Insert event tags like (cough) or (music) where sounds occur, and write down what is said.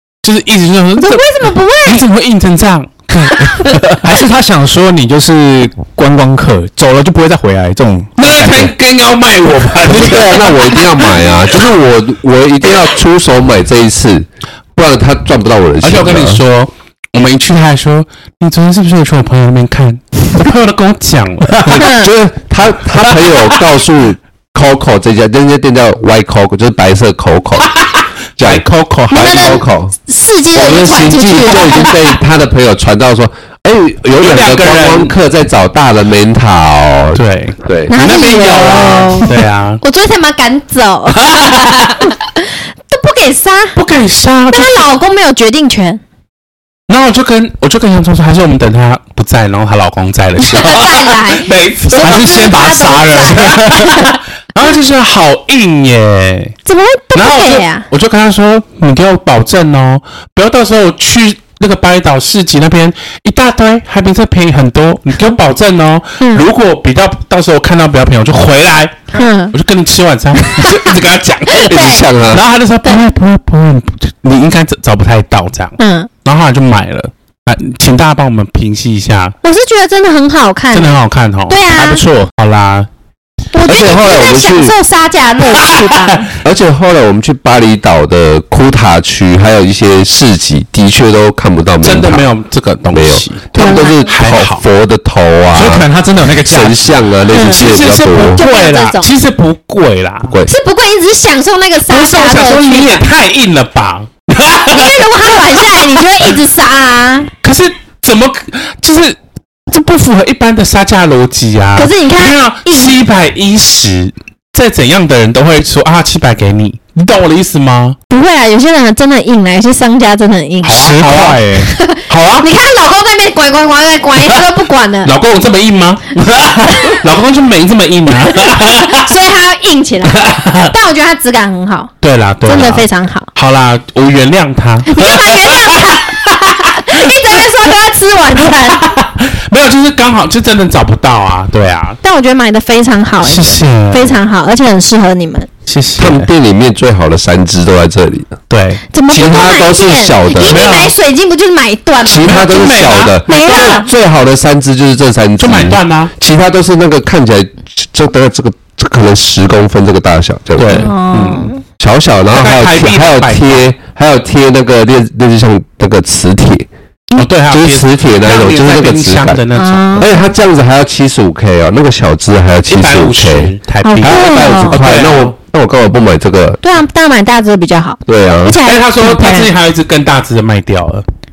就是一直就 (laughs) 说，你这为什么不你卖？怎么会硬成这 (laughs) 样？看还是他想说你就是观光客，走了就不会再回来这 (laughs) 种那感他觉。更要卖我吧？对啊，那我一定要买 (laughs) 啊，就是我我一定要出手买这一次，不然他赚不到我的钱。啊而且我跟你，说，我们一去，他还说，你昨天是不是有去我朋友那边看？我朋友都跟我讲 (laughs) 了， (laughs) 就是他他朋友告诉 Coco 这家那家店叫 White Coco，就是白色 (laughs) Coco，讲来 Coco 你们 White 的 Coco。世界我都已们行经传出迹去就已经了。被他的朋友传到说，哎，有两两个个人观光客在找大人美塔哦。对 (laughs) 对，哪那里边有啊，对啊，我昨天才把他赶 (laughs) 走，都不给杀。不敢杀。就但她老公没有决定权，然后我就跟我就跟杨聪说，还是我们等她不在，然后她老公在了时候，再 (laughs) 来。 (laughs) 没错。还是先把他杀 (laughs) 了，然后就是好硬耶，怎么会都然后不我给啊就呀、我就跟他说，你给我保证哦，不要到时候去那个巴厘岛市集那边一大堆，还比这便宜很多，你给我保证哦。嗯如果比较到时候看到比较便宜，我就回来，嗯，我就跟你吃晚餐，我就一直跟 (laughs) 他讲。一直呛然啊，后他就说不会不会不会，你应该找找不太到这样。嗯，然后后来就买了，啊，请大家帮我们平息一下，我是觉得真的很好看真，的很好看哦。对还啊不，错。好啦，我觉而得且后来我你们是在去享受杀价的乐 (laughs) 趣吧。而且后来我们去巴厘岛的库塔区，还有一些市集，的确都看不到美真的塔没，有这个东没有西，他们都是还头好佛的头啊所以，可能他真的有那个价神值像啊，类似嗯其这些实比较是多。不贵啦就没有这种，其实不贵啦，贵，是不贵，你只是享受那个杀不是，我价想乐说你趣也吧。太硬了吧？因为如果他软下来，你就会一直杀啊。可是怎么可就是这不符合一般的杀价逻辑啊？可是你看硬七百一十，再怎样的人都会说啊，七百给你，你懂我的意思吗？ (laughs) 不会啊，有些人真的硬啊，有些商家真的 (laughs) 很硬。好啊十好啊块哎，好啊，你看她老公在那边拐拐拐拐拐，他都不管了，老公我这么硬 (laughs) 吗？老公就没这么硬啊。所以他要硬起 (laughs) 来。但我觉得他质感很好，对啦，对啦，真的非常 (laughs) 好。好啦，我原谅他。你干嘛原谅他？一直会说他吃晚 (laughs) 餐，没有，就是刚好就真的找不到啊。对啊，但我觉得买的非常好、欸谢谢，非常好，而且很适合你们。谢谢他。们店里面最好的三只都在这 (laughs) 里，对，怎么不多买其他一都点是小的你没你有买水晶不就是买一段吗？啊其他都是小的。没了最好的三只就是这三只，就买断啦、啊其他都是那个看起来就大概这个这可能十公分这个大小这样子，对哦，小小，然后还有大概台贴币还有100贴还有贴那个类类似像那个磁铁，哦，对，还就有是磁别铁那一种，就是那个冰质箱感的。那种，嗯啊而且它哎这样子还要七十五 K 哦，那个小只还要七一百十五五 K，十台好币。还要一百五哦十块对啊，那我那我干嘛不买这个？对啊，大买大只比较好，对啊而，且哎，还他说他之己前还有一只更大只的卖掉了，